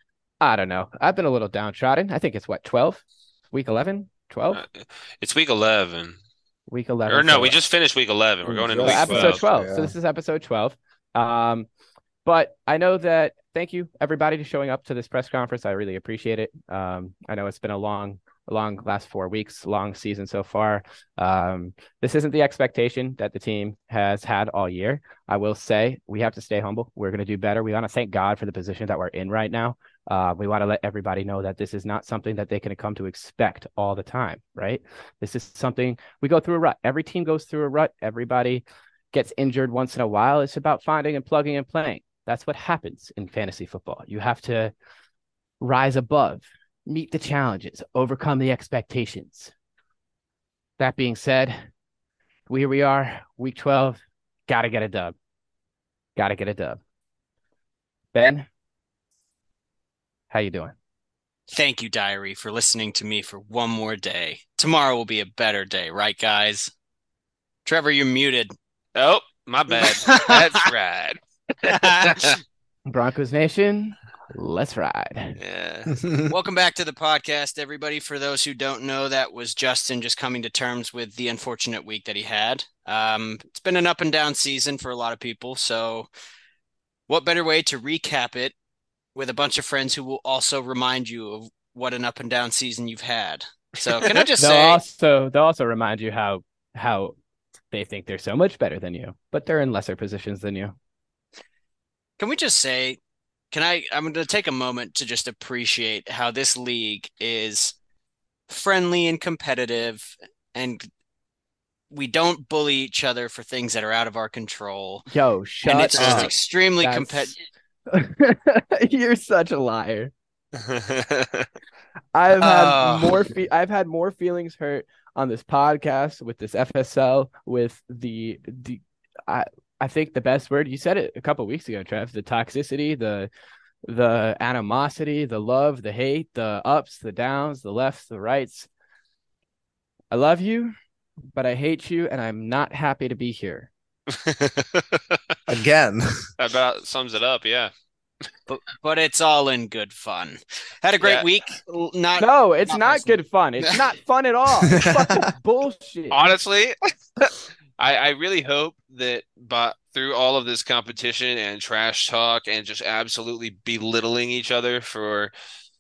I don't know. I've been a little downtrodden. I think it's what, 12? Week 11? 12? Uh, It's week 11. Week 11. Or no, Oh. so- we just finished week 11. We're going into so week episode 12. 12. So this is episode 12. Um, but I know that thank you everybody to showing up to this press conference. I really appreciate it. Um, I know it's been a long, long last four weeks, long season so far. Um, this isn't the expectation that the team has had all year. I will say we have to stay humble. We're going to do better. We want to thank God for the position that we're in right now. Uh, we want to let everybody know that this is not something that they can come to expect all the time, right? This is something we go through a rut. Every team goes through a rut. Everybody gets injured once in a while. It's about finding and plugging and playing. That's what happens in fantasy football. You have to rise above, meet the challenges, overcome the expectations. That being said, here we are, week 12. Got to get a dub. Got to get a dub. Ben, how you doing? Thank you, Diary, for listening to me for one more day. Tomorrow will be a better day, right, guys? Trevor, you're muted. Oh, my bad. That's right. Broncos Nation, let's ride. Yeah. Welcome back to the podcast, everybody. For those who don't know, that was Justin just coming to terms with the unfortunate week that he had. Um, it's been an up and down season for a lot of people. So, what better way to recap it with a bunch of friends who will also remind you of what an up and down season you've had? So, can I just They'll say, also they'll also remind you how how they think they're so much better than you, but they're in lesser positions than you. Can we just say, can I? I'm going to take a moment to just appreciate how this league is friendly and competitive, and we don't bully each other for things that are out of our control. Yo, shut and it's just up. extremely That's- competitive. You're such a liar. I've had Oh. more fe- I've had more feelings hurt on this podcast with this FSL with the the I I think the best word you said it a couple weeks ago, Trev, the toxicity, the the animosity, the love, the hate, the ups, the downs, the lefts, the rights. I love you, but I hate you and I'm not happy to be here. Again, That about sums it up. Yeah. But it's all in good fun. Had a great Yeah. week. L- Not No, it's not not, personal. good fun. It's not fun at all. It's fucking bullshit. Honestly, I, I really hope that by, through all of this competition and trash talk and just absolutely belittling each other for